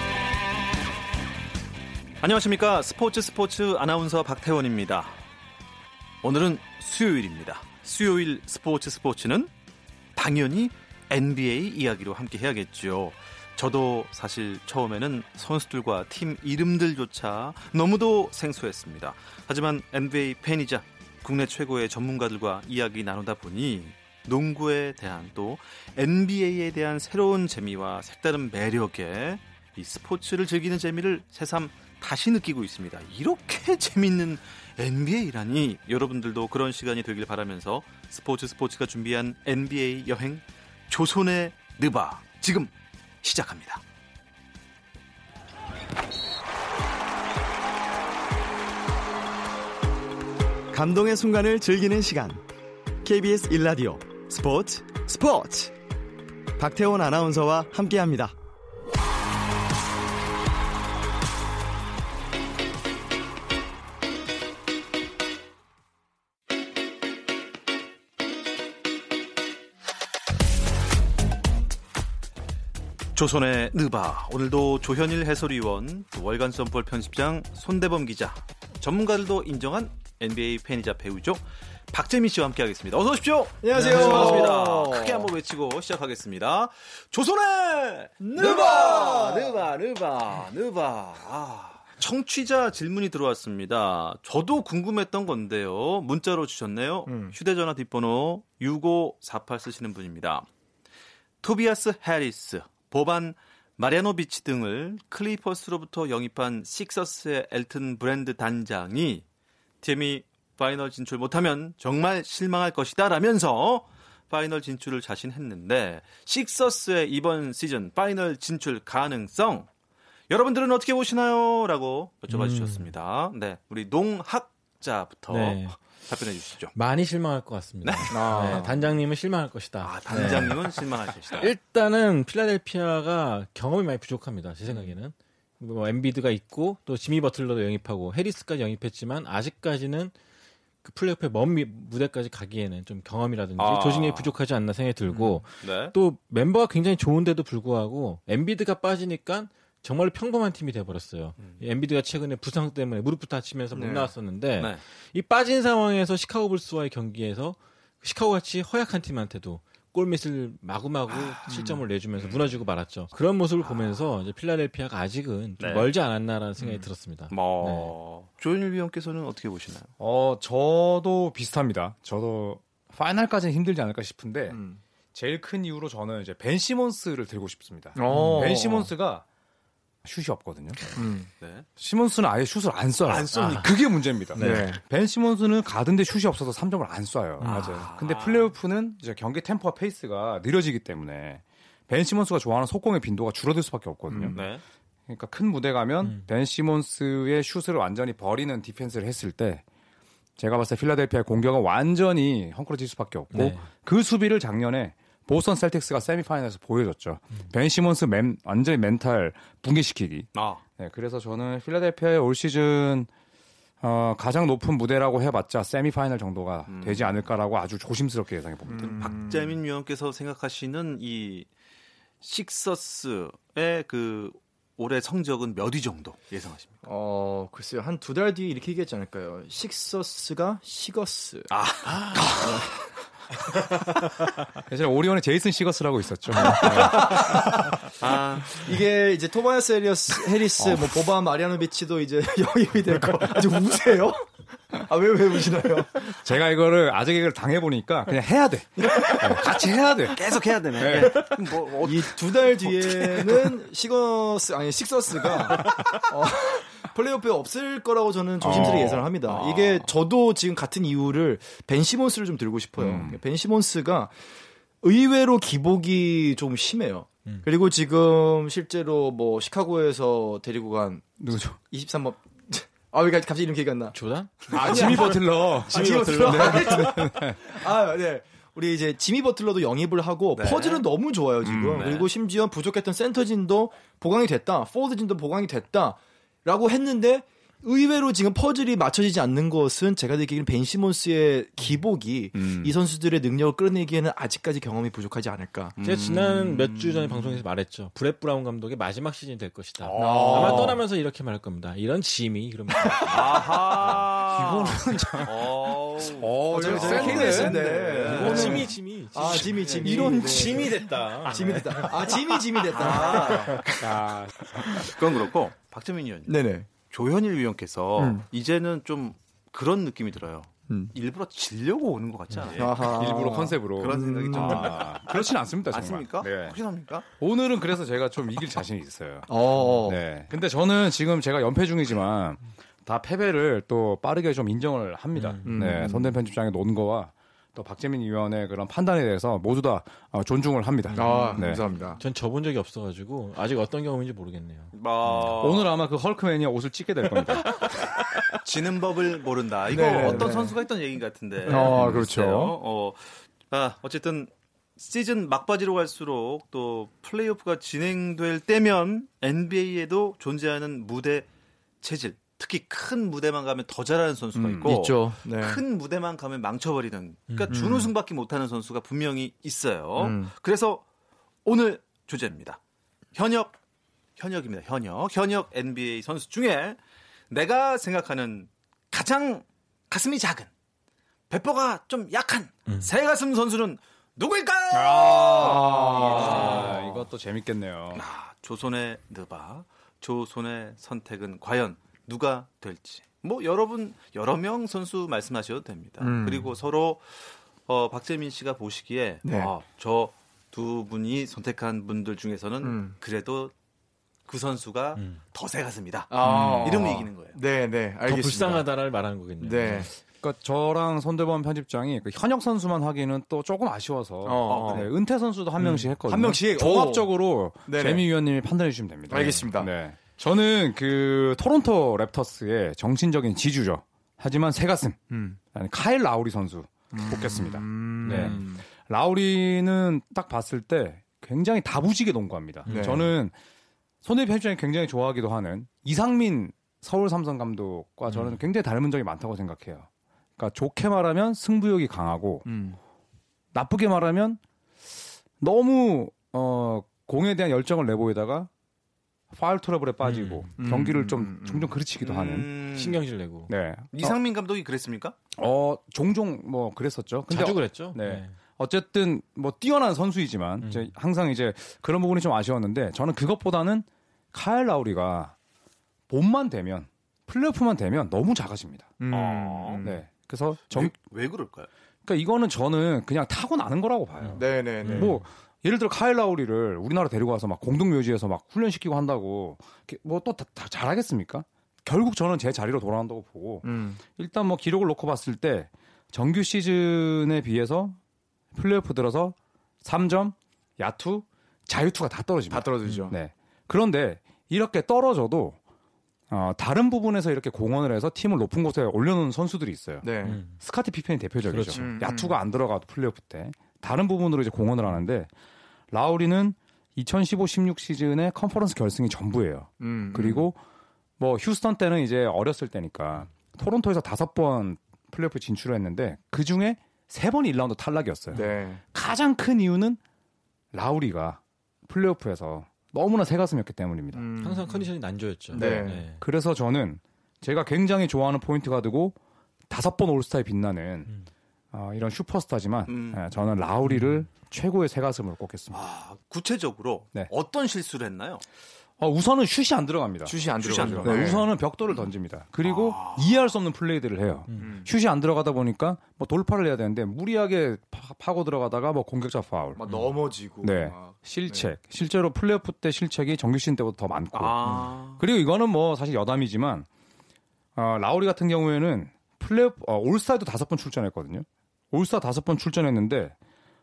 안녕하십니까 스포츠 스포츠 아나운서 박태원입니다. 오늘은 수요일입니다. 수요일 스포츠 스포츠는 당연히 NBA 이야기로 함께 해야겠죠. 저도 사실 처음에는 선수들과 팀 이름들조차 너무도 생소했습니다. 하지만 NBA 팬이자 국내 최고의 전문가들과 이야기 나누다 보니 농구에 대한 또 NBA에 대한 새로운 재미와 색다른 매력에 이 스포츠를 즐기는 재미를 새삼 다시 느끼고 있습니다. 이렇게 재밌는 NBA라니 여러분들도 그런 시간이 되길 바라면서 스포츠 스포츠가 준비한 NBA 여행 조선의 느바 지금 시작합니다. 감동의 순간을 즐기는 시간. KBS 일라디오 스포츠 스포츠. 박태원 아나운서와 함께합니다. 조선의 느바 오늘도 조현일 해설위원 월간 썸볼 편집장 손대범 기자 전문가들도 인정한 NBA 팬이자 배우죠 박재민 씨와 함께하겠습니다. 어서 오십시오. 안녕하세요. 네, 반갑습니다. 크게 한번 외치고 시작하겠습니다. 조선의 느바 느바 느바 느바 아. 청취자 질문이 들어왔습니다. 저도 궁금했던 건데요. 문자로 주셨네요. 음. 휴대전화 뒷번호 6548 쓰시는 분입니다. 토비아스 해리스 보반 마리아노비치 등을 클리퍼스로부터 영입한 식서스의 엘튼 브랜드 단장이 팀이 파이널 진출 못하면 정말 실망할 것이다 라면서 파이널 진출을 자신했는데 식서스의 이번 시즌 파이널 진출 가능성 여러분들은 어떻게 보시나요? 라고 여쭤봐 음. 주셨습니다. 네, 우리 농학자부터 네. 답변해 주시죠. 많이 실망할 것 같습니다. 네? 아. 네, 단장님은 실망할 것이다. 아, 단장님은 네. 실망할 것이다. 일단은 필라델피아가 경험이 많이 부족합니다. 제 생각에는. 뭐 엠비드가 있고 또 지미 버틀러도 영입하고 해리스까지 영입했지만 아직까지는 그 플레이오프의 먼 무대까지 가기에는 좀 경험이라든지 아. 조직력이 부족하지 않나 생각이 들고 음. 네. 또 멤버가 굉장히 좋은데도 불구하고 엠비드가 빠지니까 정말로 평범한 팀이 돼버렸어요. 음. 엔비드가 최근에 부상 때문에 무릎부터 다치면서 못 네. 나왔었는데 네. 이 빠진 상황에서 시카고 불스와의 경기에서 시카고 같이 허약한 팀한테도 골밑을 마구마구 아, 실점을 내주면서 무너지고 말았죠. 그런 모습을 아. 보면서 이제 필라델피아가 아직은 좀 네. 멀지 않았나라는 생각이 음. 들었습니다. 뭐 네. 조현일 위원께서는 어떻게 보시나요? 어 저도 비슷합니다. 저도 파이널까지는 힘들지 않을까 싶은데 음. 제일 큰 이유로 저는 이제 벤 시몬스를 들고 싶습니다. 오. 벤 시몬스가 슛이 없거든요. 음. 네. 시몬스는 아예 슛을 안 쏴요. 안 쏘니 아. 그게 문제입니다. 네. 네. 벤 시몬스는 가든데 슛이 없어서 3점을 안 쏴요. 아. 맞아요. 근데 플레이오프는 이제 경기 템포와 페이스가 느려지기 때문에 벤 시몬스가 좋아하는 속공의 빈도가 줄어들 수밖에 없거든요. 음. 네. 그러니까 큰 무대 가면 음. 벤 시몬스의 슛을 완전히 버리는 디펜스를 했을 때 제가 봤을 때 필라델피아의 공격은 완전히 헝클어질 수밖에 없고 네. 그 수비를 작년에 보스턴 셀틱스가 세미파이널에서 보여줬죠. 음. 벤 시몬스 맨, 완전히 멘탈 붕괴시키기. 아. 네, 그래서 저는 필라델피아의 올 시즌 어, 가장 높은 무대라고 해봤자 세미파이널 정도가 음. 되지 않을까라고 아주 조심스럽게 예상해 봅니다. 음. 박재민 위원께서 생각하시는 이 식서스의 그 올해 성적은 몇 위 정도 예상하십니까? 어, 글쎄요. 한 두 달 뒤에 이렇게 얘기하지 않을까요? 식서스가 시거스. 아. 아. 예전에 오리온에 제이슨 시거스라고 있었죠. 네. 아, 이게 이제 토마스 헤리스, 헤리스, 어. 뭐 보바 마리아노비치도 이제 영입이 될 거. 아주 우세요? 아, 왜, 왜 우시나요? 제가 이거를 아재 개그를 당해보니까 그냥 해야 돼. 네, 같이 해야 돼. 계속 해야 되네. 네. 뭐, 어, 이두 달 뒤에는 시거스, 아니, 식서스가, 어, 플레이오프에 없을 거라고 저는 조심스레 어. 예상을 합니다. 어. 이게 저도 지금 같은 이유를 벤 시몬스를 좀 들고 싶어요. 음. 벤 시몬스가 의외로 기복이 좀 심해요. 음. 그리고 지금 실제로 뭐 시카고에서 데리고 간 누구죠? 23번 아, 왜 갑자기 이름 기억이 안 나? 조단? 아, 지미 버틀러. 지미, 아, 버틀러. 네. 아, 네. 우리 이제 지미 버틀러도 영입을 하고 네. 퍼즐은 너무 좋아요 지금. 음, 네. 그리고 심지어 부족했던 센터진도 보강이 됐다. 포드진도 보강이 됐다. 라고 했는데 의외로 지금 퍼즐이 맞춰지지 않는 것은 제가 느끼기는 벤 시몬스의 기복이 음. 이 선수들의 능력을 끌어내기에는 아직까지 경험이 부족하지 않을까. 제가 지난 몇 주 전에 방송에서 말했죠. 브렛 브라운 감독의 마지막 시즌이 될 것이다. 아. 아마 떠나면서 이렇게 말할 겁니다. 이런 짐이 그러면 아하. 어. 어, 저기 센데. KBS인데. 이거는 짐이 짐이 아, 짐이, 짐이. 이런 네. 짐이 됐다. 짐이 됐다. 아, 짐이 짐이 됐다. 야, 그건 그렇고 박재민 의원님, 네네. 조현일 위원께서 음. 이제는 좀 그런 느낌이 들어요. 음. 일부러 지려고 오는 것 같지 않아요? 아하. 일부러 컨셉으로. 그런 생각이 좀 듭니다. 아, 그렇진 않습니다, 정말. 맞습니까? 네. 확실합니까? 오늘은 그래서 제가 좀 이길 자신이 있어요. 어. 네. 근데 저는 지금 제가 연패 중이지만 다 패배를 또 빠르게 좀 인정을 합니다. 음. 네. 손대 편집장의 논거와 또 박재민 위원의 그런 판단에 대해서 모두 다 어, 존중을 합니다. 아, 네. 감사합니다. 전 접은 적이 없어가지고 아직 어떤 경험인지 모르겠네요. 뭐 오늘 아마 그 헐크맨이 옷을 찢게 될 겁니다. 지는 법을 모른다. 이거 네, 어떤 네. 선수가 했던 얘기 같은데. 어, 그렇죠. 어, 아, 어쨌든 시즌 막바지로 갈수록 또 플레이오프가 진행될 때면 NBA에도 존재하는 무대 체질, 특히 큰 무대만 가면 더 잘하는 선수가 음, 있고 있죠. 네. 큰 무대만 가면 망쳐버리는 그러니까 준우승밖에 못하는 선수가 분명히 있어요. 음. 그래서 오늘 주제입니다. 현역 현역입니다. 현역 현역 NBA 선수 중에 내가 생각하는 가장 가슴이 작은 배포가 좀 약한 새 가슴 선수는 누구일까요? 아, 이것도 재밌겠네요. 아, 조선의 느바, 조선의 선택은 과연 누가 될지. 뭐 여러분 여러 명 선수 말씀하셔도 됩니다. 음. 그리고 서로 어, 박재민 씨가 보시기에 네. 어, 저두 분이 선택한 분들 중에서는 음. 그래도 그 선수가 음. 더 새가슴이다. 아. 이러면 이기는 거예요. 네, 네. 더 알겠습니다. 불쌍하다를 말하는 거겠네요. 네. 그러니까 저랑 손대범 편집장이 그 현역 선수만 하기는 또 조금 아쉬워서 어, 네, 은퇴 선수도 한 명씩 했거든요. 한 명씩? 종합적으로 네네. 재미 위원님이 판단해 주시면 됩니다. 알겠습니다. 네. 저는 그 토론토 랩터스의 정신적인 지주죠. 하지만 새 가슴. 음. 아니, 카일 라우리 선수 뽑겠습니다. 음. 네. 라우리는 딱 봤을 때 굉장히 다부지게 농구합니다. 네. 저는 손대 편집장이 굉장히 좋아하기도 하는 이상민 서울 삼성 감독과 저는 굉장히 닮은 점이 많다고 생각해요. 그러니까 좋게 말하면 승부욕이 강하고 음. 나쁘게 말하면 너무 어 공에 대한 열정을 내보이다가 파울 트러블에 빠지고 음. 경기를 음, 좀 음, 음. 종종 그르치기도 하는. 음, 신경질 내고 네. 이상민 감독이 그랬습니까? 어, 어, 종종 뭐 그랬었죠. 근데 자주 그랬죠. 네. 어쨌든 뭐 뛰어난 선수이지만 음. 이제 항상 이제 그런 부분이 좀 아쉬웠는데 저는 그것보다는 카일 라우리가 몸만 되면 플레이오프만 되면 너무 작아집니다. 음. 어. 네. 그래서 정, 왜, 왜 그럴까요? 그러니까 이거는 저는 그냥 타고 나는 거라고 봐요. 네, 네, 네. 뭐 예를 들어 카일 라우리를 우리나라 데리고 와서 막 공동 묘지에서 막 훈련시키고 한다고 뭐 또 다 잘하겠습니까? 결국 저는 제 자리로 돌아간다고 보고 음. 일단 뭐 기록을 놓고 봤을 때 정규 시즌에 비해서 플레이오프 들어서 3점, 야투, 자유투가 다 떨어집니다. 다 떨어지죠. 네. 그런데 이렇게 떨어져도 어, 다른 부분에서 이렇게 공헌을 해서 팀을 높은 곳에 올려놓은 선수들이 있어요. 네. 음. 스카티 피펜이 대표적이죠. 그렇죠. 음, 야투가 안 들어가도 플레이오프 때 다른 부분으로 이제 공헌을 하는데 라우리는 2015-16 시즌에 컨퍼런스 결승이 전부예요. 음. 그리고 뭐 휴스턴 때는 이제 어렸을 때니까 토론토에서 다섯 번 플레이오프 진출했는데 그 중에 세 번이 1라운드 탈락이었어요. 네. 가장 큰 이유는 라우리가 플레이오프에서 너무나 새가슴이었기 때문입니다. 음. 항상 컨디션이 난조였죠. 네. 그래서 저는 제가 굉장히 좋아하는 포인트 가드고 다섯 번 올스타에 빛나는 음. 어, 이런 슈퍼스타지만 음. 예, 저는 라우리를 최고의 새 가슴으로 꼽겠습니다. 아, 구체적으로 네. 어떤 실수를 했나요? 어, 우선은 슛이 안 들어갑니다. 슛이 안 들어가죠. 안 네. 우선은 벽돌을 던집니다. 그리고 아. 이해할 수 없는 플레이들을 해요. 음. 슛이 안 들어가다 보니까 뭐 돌파를 해야 되는데 무리하게 파, 고 들어가다가 뭐 공격자 파울, 막 넘어지고. 네. 막. 실책. 실제로 플레이오프 때 실책이 정규 시즌 때보다 더 많고. 아, 그리고 이거는 뭐 사실 여담이지만 어, 라우리 같은 경우에는 플레이오프 어, 올스타에도 다섯 번 출전했거든요. 올스타 다섯 번 출전했는데